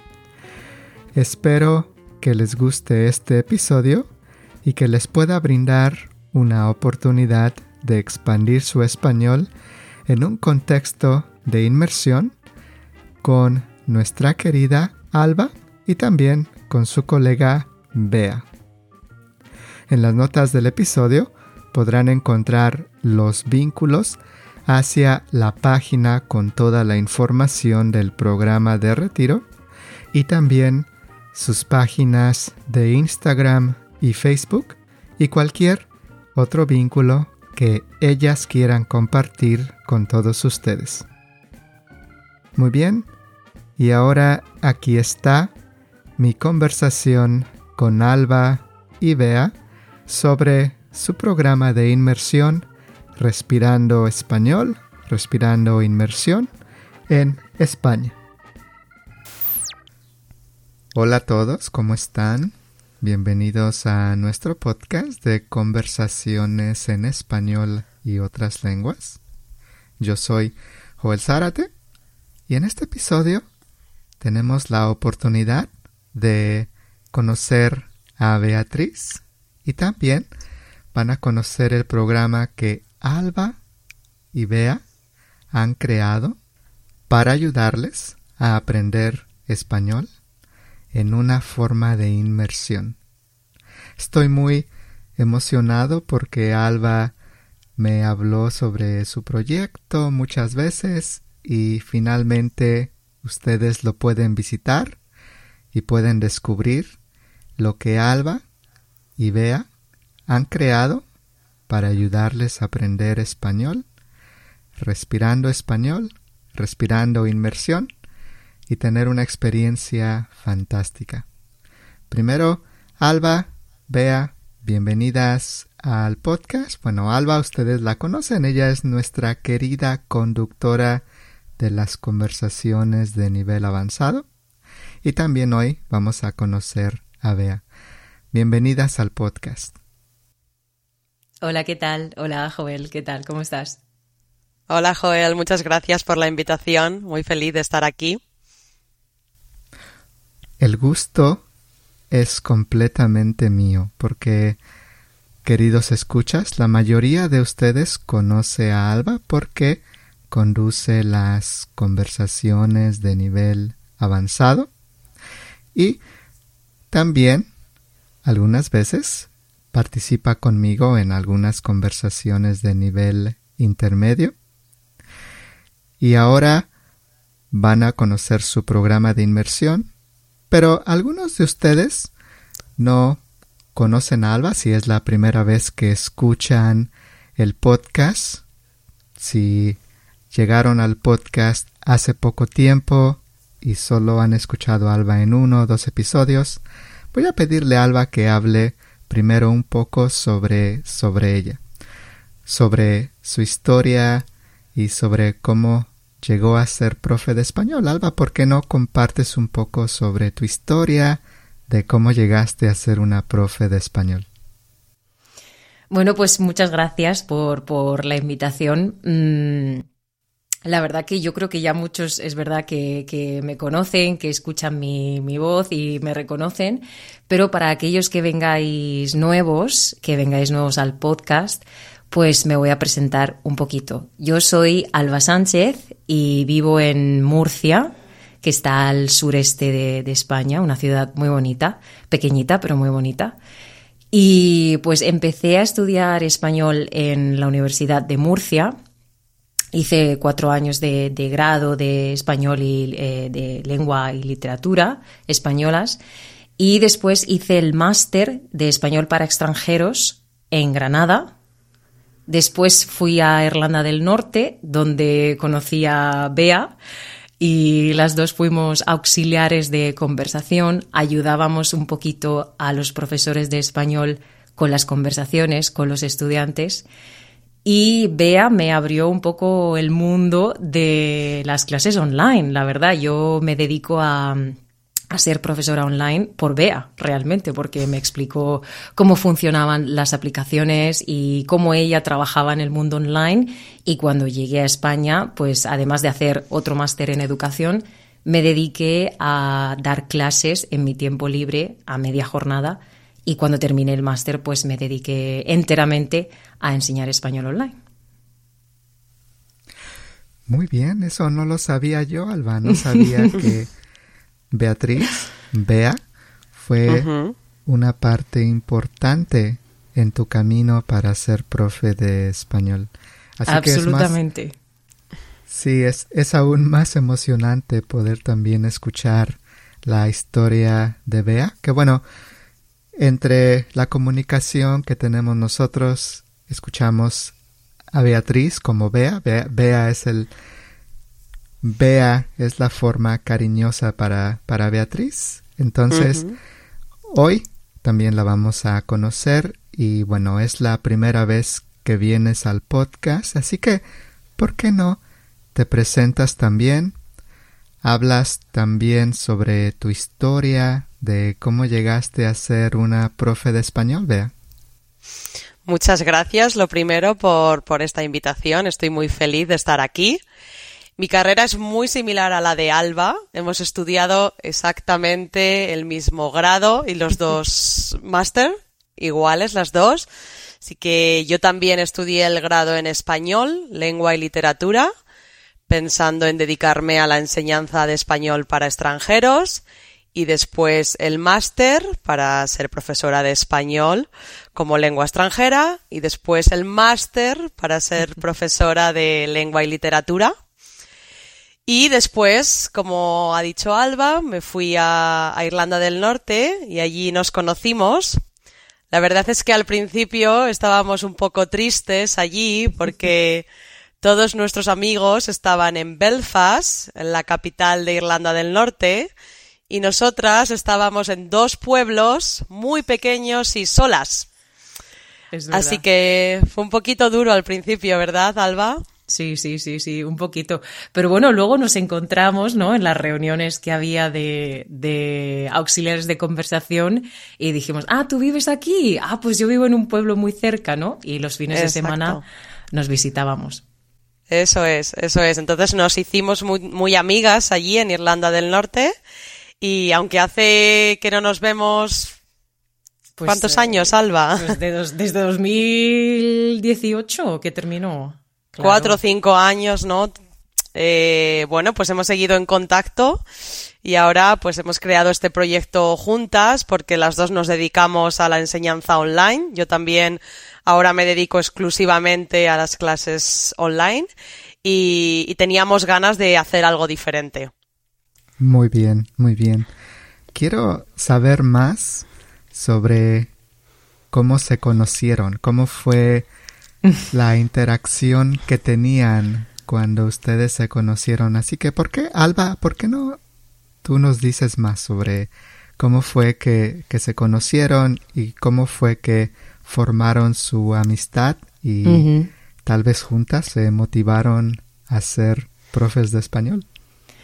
Espero que les guste este episodio y que les pueda brindar una oportunidad de expandir su español en un contexto de inmersión con nuestra querida Alba y también con su colega Bea. En las notas del episodio podrán encontrar los vínculos hacia la página con toda la información del programa de retiro y también sus páginas de Instagram y Facebook y cualquier otro vínculo que ellas quieran compartir con todos ustedes. Muy bien, y ahora aquí está mi conversación con Alba y Bea sobre su programa de inmersión Respirando Español, Respirando Inmersión en España. Hola a todos, ¿cómo están? Bienvenidos a nuestro podcast de conversaciones en español y otras lenguas. Yo soy Joel Zárate y en este episodio tenemos la oportunidad de conocer a Beatriz y también van a conocer el programa que Alba y Bea han creado para ayudarles a aprender español en una forma de inmersión. Estoy muy emocionado porque Alba me habló sobre su proyecto muchas veces y finalmente ustedes lo pueden visitar y pueden descubrir lo que Alba y Bea han creado para ayudarles a aprender español, respirando español, respirando inmersión y tener una experiencia fantástica. Primero, Alba, Bea, bienvenidas al podcast. Bueno, Alba, ustedes la conocen, ella es nuestra querida conductora de las conversaciones de nivel avanzado. Y también hoy vamos a conocer a Bea. Bienvenidas al podcast. Hola, ¿qué tal? Hola, Joel, ¿qué tal? ¿Cómo estás? Hola Joel, muchas gracias por la invitación. Muy feliz de estar aquí. El gusto es completamente mío porque, queridos escuchas, la mayoría de ustedes conoce a Alba porque conduce las conversaciones de nivel avanzado y también algunas veces participa conmigo en algunas conversaciones de nivel intermedio. Y ahora van a conocer su programa de inmersión, pero algunos de ustedes no conocen a Alba si es la primera vez que escuchan el podcast. Si llegaron al podcast hace poco tiempo y solo han escuchado a Alba en uno o dos episodios, voy a pedirle a Alba que hable primero un poco sobre, sobre ella, sobre su historia y sobre cómo llegó a ser profe de español. Alba, ¿por qué no compartes un poco sobre tu historia, de cómo llegaste a ser una profe de español? Bueno, pues muchas gracias por, por la invitación. Mm, la verdad que yo creo que ya muchos es verdad que, me conocen, que escuchan mi, voz y me reconocen, pero para aquellos que vengáis nuevos, que vengáis nuevos al podcast, pues me voy a presentar un poquito. Yo soy Alba Sánchez y vivo en Murcia, que está al sureste de, de España, una ciudad muy bonita, pequeñita pero muy bonita. Y pues empecé a estudiar español en la Universidad de Murcia Hice cuatro años de, grado de español y eh, de lengua y literatura españolas y después hice el máster de español para extranjeros en Granada. Después fui a Irlanda del Norte, donde conocí a Bea y las dos fuimos auxiliares de conversación, ayudábamos un poquito a los profesores de español con las conversaciones, con los estudiantes. Y Bea me abrió un poco el mundo de las clases online, la verdad. Yo me dedico a, ser profesora online por Bea, realmente, porque me explicó cómo funcionaban las aplicaciones y cómo ella trabajaba en el mundo online. Y cuando llegué a España, pues además de hacer otro máster en educación, me dediqué a dar clases en mi tiempo libre a media jornada y cuando terminé el máster pues me dediqué enteramente a enseñar español online. Muy bien, eso no lo sabía yo, Alba. No sabía que Beatriz, Bea, fue una parte importante en tu camino para ser profe de español. Absolutamente. sí, es, es aún más emocionante poder también escuchar la historia de Bea, que bueno, entre la comunicación que tenemos nosotros, escuchamos a Beatriz como Bea. Bea, es el Bea es la forma cariñosa para, para Beatriz. Entonces, hoy también la vamos a conocer y bueno, es la primera vez que vienes al podcast, así que, ¿por qué no? Te presentas también, hablas también sobre tu historia, de cómo llegaste a ser una profe de español, Bea. Muchas gracias, lo primero, por, por esta invitación. Estoy muy feliz de estar aquí. Mi carrera es muy similar a la de Alba. Hemos estudiado exactamente el mismo grado y los dos máster, iguales las dos. Así que yo también estudié el grado en español, lengua y literatura, pensando en dedicarme a la enseñanza de español para extranjeros y después el máster para ser profesora de español como lengua extranjera y después el máster para ser profesora de lengua y literatura. Y después, como ha dicho Alba, me fui a, Irlanda del Norte y allí nos conocimos. La verdad es que al principio estábamos un poco tristes allí porque todos nuestros amigos estaban en Belfast, en la capital de Irlanda del Norte, y nosotras estábamos en dos pueblos muy pequeños y solas. Así que fue un poquito duro al principio, ¿verdad, Alba? Sí, sí, sí, sí, un poquito. Pero bueno, luego nos encontramos, ¿no? En las reuniones que había de, de, auxiliares de conversación y dijimos, ah, tú vives aquí. Ah, pues yo vivo en un pueblo muy cerca, ¿no? Y los fines de semana nos visitábamos. Eso es, eso es. Entonces nos hicimos muy, muy amigas allí en Irlanda del Norte y aunque hace que no nos vemos pues, ¿Cuántos eh, años, Alba? Pues desde 2018 que terminó. Cuatro o cinco años, ¿no? Eh, bueno, pues hemos seguido en contacto y ahora pues hemos creado este proyecto juntas porque las dos nos dedicamos a la enseñanza online. Yo también ahora me dedico exclusivamente a las clases online y, teníamos ganas de hacer algo diferente. Muy bien, muy bien. Quiero saber más sobre cómo se conocieron, cómo fue la interacción que tenían cuando ustedes se conocieron. Así que, ¿por qué, Alba, por qué no tú nos dices más sobre cómo fue que, se conocieron y cómo fue que formaron su amistad y tal vez juntas se motivaron a ser profes de español?